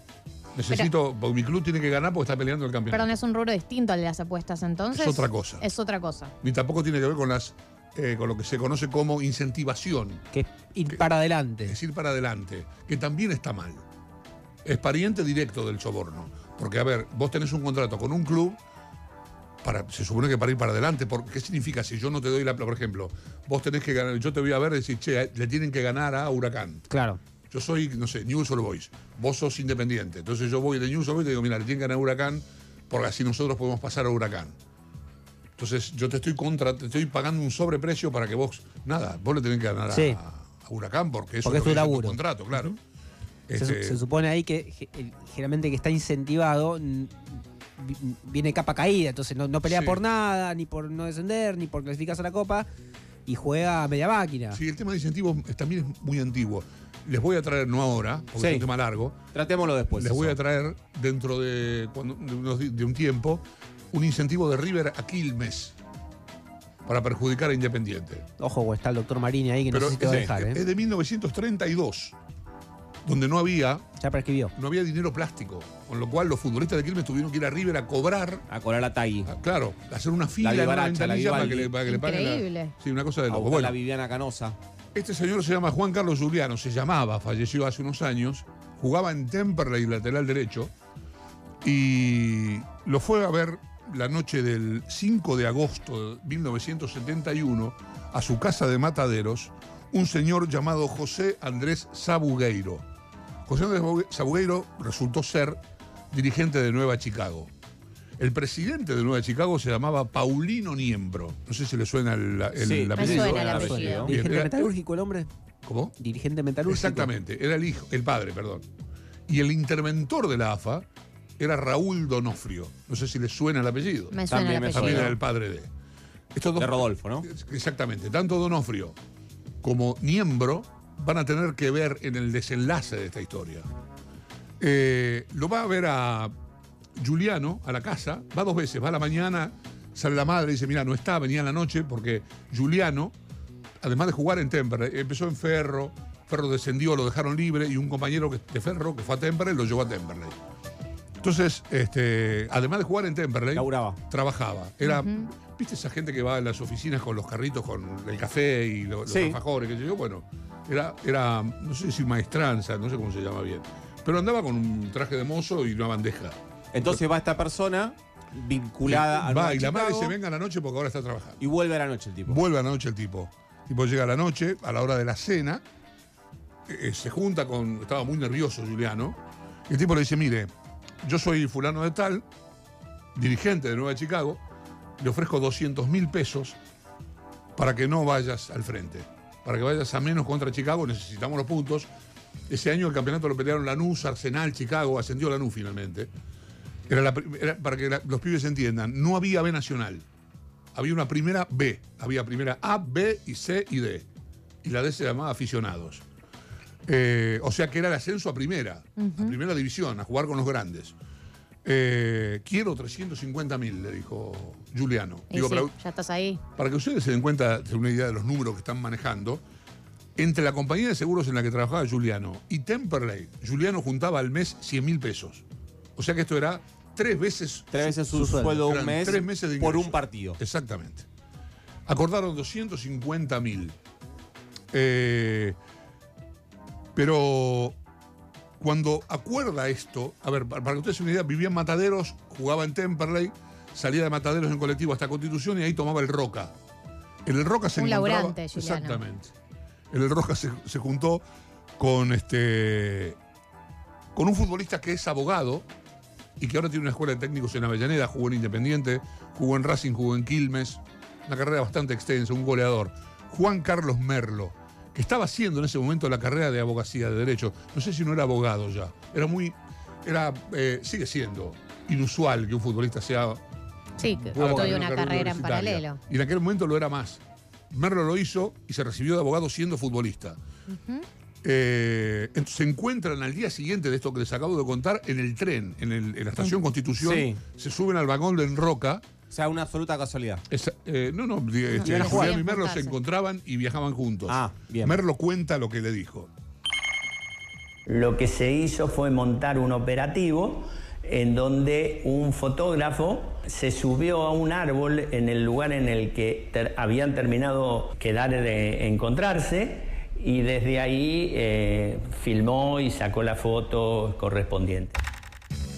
Necesito, porque mi club tiene que ganar porque está peleando el campeonato. Perdón, es un rubro distinto al de las apuestas, entonces. Es otra cosa. Es otra cosa. Ni tampoco tiene que ver con las eh, con lo que se conoce como incentivación, Que es ir para es adelante. decir, para adelante, que también está mal. Es pariente directo del soborno. Porque, a ver, vos tenés un contrato con un club, para, se supone que para ir para adelante, por- ¿qué significa si yo no te doy la... pla- Por ejemplo, vos tenés que ganar, yo te voy a ver y decir, che, le tienen que ganar a Huracán. Claro. Yo soy, no sé, News All Boys. Vos sos independiente. Entonces yo voy de News All Boys y te digo, mira, le tienen que ganar a Huracán porque así nosotros podemos pasar a Huracán. Entonces yo te estoy contra, te estoy pagando un sobreprecio para que vos, nada, vos le tenés que ganar a, Sí. a Huracán porque eso Porque es lo que dice es tu tu laburo. contrato, claro. Se su- Este, Se, supone ahí que ge- el- generalmente que está incentivado mm, vi- viene capa caída. Entonces no, no pelea Sí. por nada, ni por no descender, ni por clasificarse a la copa. Y juega a media máquina. sí, el tema de incentivos es- también es muy antiguo. Les voy a traer, no ahora, porque Sí. es un tema largo, Tratémoslo después. les voy Pues eso. a traer dentro de, cuando- de unos di- de un tiempo un incentivo de River a Quilmes para perjudicar a Independiente. Ojo, o está el doctor Marini ahí que no sé si te va a es, este, dejar. ¿eh? es de 1932, donde no había, Ya prescribió. no había dinero plástico, con lo cual los futbolistas de Quilmes tuvieron que ir a River a cobrar, A colar a Tagui. a- claro, a hacer una fila en una vivaracha, la ventanilla para que Vivaldi. le, para que le paguen. la- Increíble. sí, una cosa de A loco. buscar Bueno, la Viviana Canosa. este señor se llama Juan Carlos Juliano, se llamaba, falleció hace unos años, jugaba en Temperley, lateral derecho, y lo fue a ver la noche del 5 de agosto de 1971 a su casa de mataderos un señor llamado José Andrés Sabugueiro. José Andrés Sabugue- Sabugueiro resultó ser dirigente de Nueva Chicago. El presidente de Nueva Chicago se llamaba Paulino Niembro. No sé si le suena el, el Sí, Me apellido. suena el apellido. Bien, Dirigente era- metalúrgico el hombre. ¿Cómo? Dirigente metalúrgico. Exactamente, era el hijo, el padre, perdón. Y el interventor de la AFA era Raúl Donofrio. No sé si le suena el apellido. Me suena También el me apellido. También suena. era el padre de. Estos De Rodolfo, ¿no? Exactamente, tanto Donofrio como Niembro van a tener que ver en el desenlace de esta historia. Eh, lo va a ver a Juliano a la casa, va dos veces, va a la mañana, sale la madre y dice, mira, no está, venía a la noche, porque Juliano, además de jugar en Temperley, empezó en Ferro, Ferro descendió, lo dejaron libre, y un compañero que- de Ferro que fue a Temperley lo llevó a Temperley. Entonces, este, además de jugar en Temperley, Laburaba. trabajaba. Era, Ujú. ¿viste esa gente que va a las oficinas con los carritos, con el café y lo- los Sí. alfajores? Que yo, bueno, era, era, no sé si maestranza, no sé cómo se llama bien. Pero andaba con un traje de mozo y una bandeja. Entonces va esta persona vinculada al Va, Nueva y la madre Chicago, se venga a la noche porque ahora está trabajando. y vuelve a la noche el tipo. Vuelve a la noche el tipo. El tipo llega a la noche, a la hora de la cena, eh, se junta con. Estaba muy nervioso Juliano. Y el tipo le dice: Mire, yo soy fulano de tal, dirigente de Nueva Chicago, le ofrezco 200 mil pesos para que no vayas al frente. Para que vayas a menos contra Chicago, necesitamos los puntos. Ese año el campeonato lo pelearon Lanús, Arsenal, Chicago, ascendió Lanús finalmente. Era la pri- era- para que la- los pibes entiendan, no había B nacional había una primera B, había primera A, B y C y D. Y la D se llamaba aficionados. Eh, o sea que era el ascenso a primera, a primera división, a jugar con los grandes. Eh, quiero 350 mil, le dijo Juliano. Y Digo, sí, para, ya estás ahí. para que ustedes se den cuenta de una idea de los números que están manejando, entre la compañía de seguros en la que trabajaba Juliano y Temperley, Juliano juntaba al mes 100 mil pesos. O sea que esto era tres veces Tres veces su, su sueldo. sueldo un Eran mes tres meses de por ingreso. un partido. Exactamente. Acordaron 250 mil. Eh, pero cuando acuerda esto, a ver, pa- para que ustedes se den una idea, vivía en Mataderos, jugaba en Temperley, salía de Mataderos en colectivo hasta Constitución y ahí tomaba el Roca. En el Roca se Un encontraba- laburante, Juliano. Exactamente. En el Roca se, se juntó con este con un futbolista que es abogado y que ahora tiene una escuela de técnicos en Avellaneda, jugó en Independiente, jugó en Racing, jugó en Quilmes, una carrera bastante extensa, un goleador. Juan Carlos Merlo, que estaba haciendo en ese momento la carrera de abogacía, de derecho. No sé si no era abogado ya. Era muy. Era, eh, sigue siendo inusual que un futbolista sea Sí, que Pudo tuve tener una carrera en universitaria. paralelo. Y en aquel momento lo era más. Merlo lo hizo y se recibió de abogado siendo futbolista. Eh, ent- se encuentran al día siguiente de esto que les acabo de contar en el tren, en, el- en la estación Constitución. Sí. Se suben al vagón de Enroca. O sea, una absoluta casualidad. Esa- eh, no, no, di- este, iban a jugar. Juliano y Merlo se Juntarse. encontraban y viajaban juntos. Ah, bien. Merlo cuenta lo que le dijo. Lo que se hizo fue montar un operativo en donde un fotógrafo se subió a un árbol en el lugar en el que ter- habían terminado quedar de encontrarse y desde ahí eh, filmó y sacó la foto correspondiente.